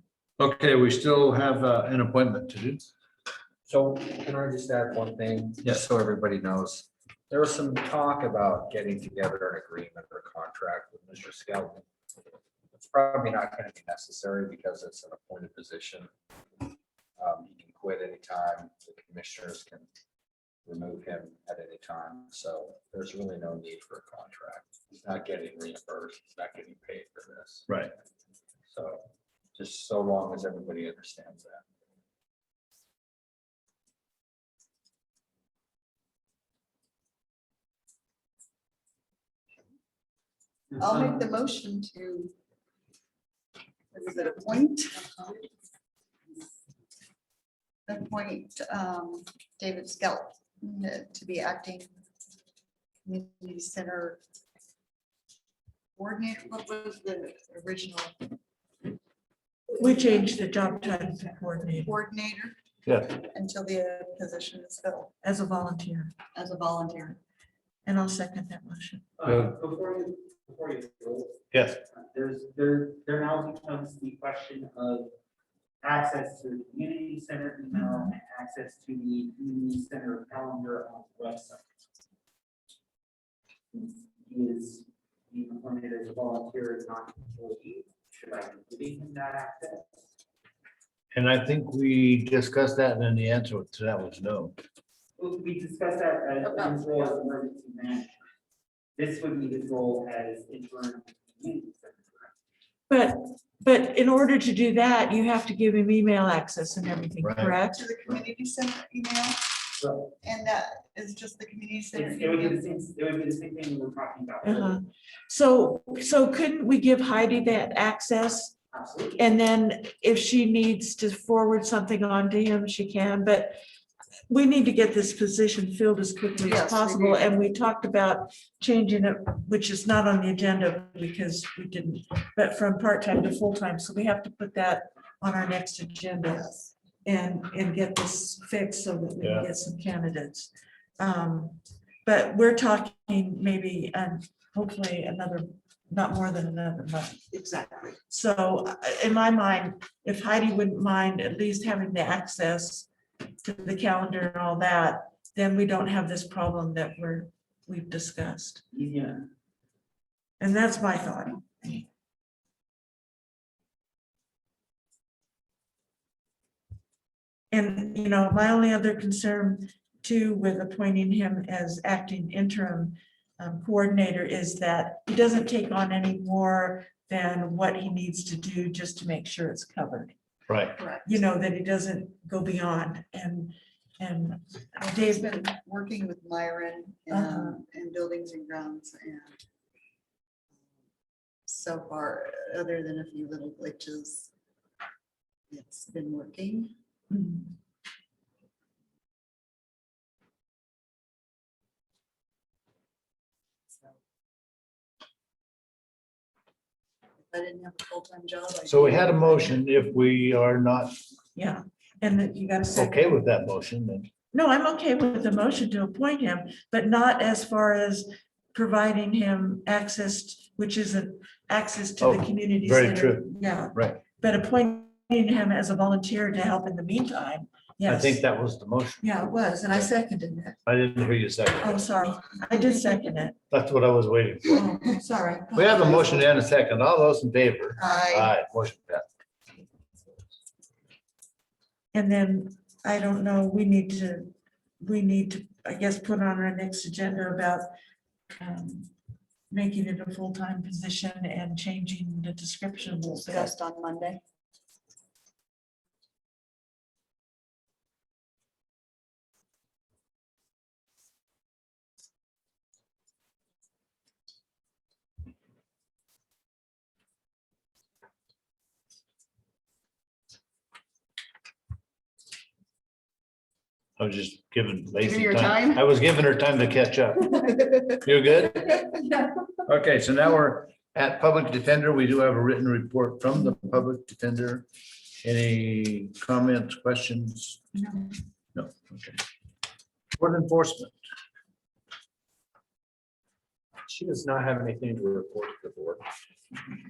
Okay, we still have uh, an appointment to do. So can I just add one thing? Yes. So everybody knows, there was some talk about getting together an agreement or contract with Mr. Skelton. It's probably not gonna be necessary because it's an appointed position. Um, he can quit anytime, the commissioners can remove him at any time, so there's really no need for a contract. He's not getting reimbursed, he's not getting paid for this. Right. So, just so long as everybody understands that. I'll make the motion to. Is it appoint? Appoint um, David Skelton to be acting community center coordinator. What was the original We changed the job title to coordinator coordinator? Yeah. Until the position is filled as a volunteer, as a volunteer. and I'll second that motion. Yeah. Uh, Before you, before you, go, Yes. uh, there's, there, there now becomes the question of access to the community center email and access to the community center calendar on the website. He is being appointed as a volunteer, is not an employee, should I be giving him that access? And I think we discussed that and then the answer to that was no. Well, We discussed that About- as his role as emergency manager. This would be his role as interim community secretary. But, but in order to do that, you have to give him email access and everything, Right. correct? To the community center email, So and that is just the community center. It's- It would be email. the same, it would be the same thing we were talking about. Uh-huh. So, so couldn't we give Heidi that access? Absolutely. And then if she needs to forward something on to him, she can, but we need to get this position filled as quickly Yes, we as possible. do. And we talked about changing it, which is not on the agenda because we didn't, but from part-time to full-time. So we have to put that on our next agenda Yes. and, and get this fixed so that we Yeah. can get some candidates. Um, But we're talking maybe, um, hopefully another, not more than another month. Exactly. So uh, in my mind, if Heidi wouldn't mind at least having the access to the calendar and all that, then we don't have this problem that we're, we've discussed. Yeah. And that's my thought. And, you know, my only other concern too with appointing him as acting interim um, coordinator is that he doesn't take on any more than what he needs to do just to make sure it's covered. Right. Correct. You know, that he doesn't go beyond and, and uh, Dave's Dave, been working with Myron Uh-huh. um, and Buildings and Grounds and um, so far, other than a few little glitches, it's been working. mm, so. If I didn't have a full-time job. I'd So we had a motion. If we are not yeah, and that you got to say. okay with that motion, then No, I'm okay with the motion to appoint him, but not as far as providing him access, which isn't access to the Oh, community. very center. true. Yeah. Right. But appointing him as a volunteer to help in the meantime. I Yes. think that was the motion. Yeah, it was, and I seconded it. I didn't hear you second. Oh, sorry. I did second it. That's what I was waiting for. Oh, Sorry. We have a motion and a second. All those in favor? I, Aye, motion passed. And then, I don't know, we need to, we need to, I guess, put on our next agenda about um, making it a full-time position and changing the description a little bit. discussed on Monday. I was just giving Lacey your time. time? I was giving her time to catch up. You're good? Okay, so now we're at public defender. We do have a written report from the public defender. Any comments, questions? No. No, okay. Court enforcement, She does not have anything to report to the board.